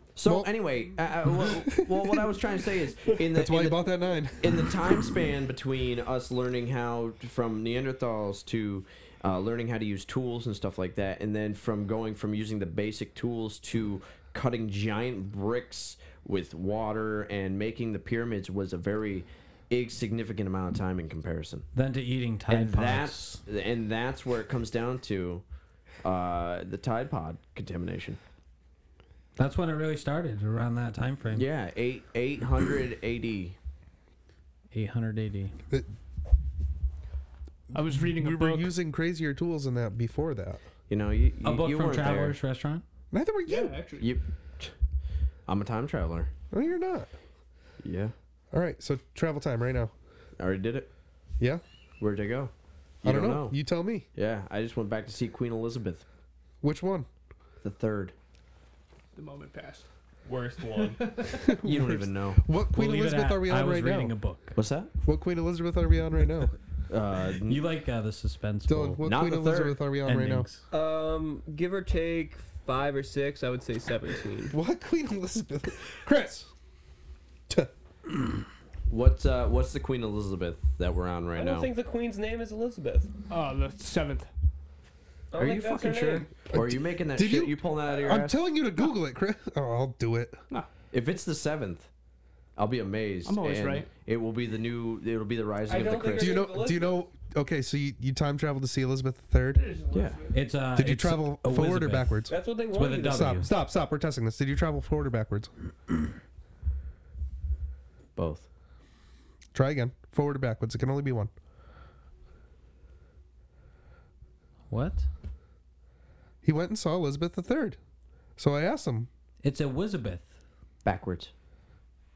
so Well- anyway, uh, uh, well, well, what I was trying to say is in the, That's why in you the bought that nine. in the time span between us learning how from Neanderthals to uh, learning how to use tools and stuff like that, and then from going from using the basic tools to cutting giant bricks with water and making the pyramids was a very insignificant amount of time in comparison. Then to eating Tide And Pods. that's and that's where it comes down to uh, the Tide Pod contamination. That's when it really started, around that time frame. Yeah, eight eight hundred AD. 800 AD. I was reading We a were book. using crazier tools than that before that. You know, you, you, A book you from weren't there. Travelers Restaurant. Neither were you. actually. You, I'm a time traveler. No, you're not. Yeah. All right, so travel time right now. I already did it. Yeah? Where'd I go? You I don't, know. You tell me. yeah, I just went back to see Queen Elizabeth Which one? the third. The moment passed. Worst one. You don't even know. What Queen We'll leave it Elizabeth at, are we I on was right reading now? a book. What's that? What Queen Elizabeth are we on right now? Uh, You like uh, the suspense. Dylan, what Not Queen the third Elizabeth are we on right now? Um, give or take five or six, I would say seventeen. What Queen Elizabeth? Chris. Tuh. what's uh, what's the Queen Elizabeth that we're on right I now? don't think the Queen's name is Elizabeth. Oh, the seventh. I don't are think you that's fucking her sure? name. Or are you making that Did shit? you- You, pulling that out of your I'm ass? telling you to Google it, Chris. Oh, I'll do it. if it's the seventh, I'll be amazed. I'm always and right. It will be the new. It'll be the rising I of the don't think Chris. Do you name's know? Do you know? Okay, so you, you time traveled to see Elizabeth III. Yeah. It's uh. Did you it's travel forward or Elizabeth. backwards? That's what they It's with wanted. a to W. Stop! Stop! Stop! We're testing this. Did you travel forward or backwards? Both. Try again. Forward or backwards? It can only be one. What? He went and saw Elizabeth III. So I asked him, It's Elizabeth. Backwards.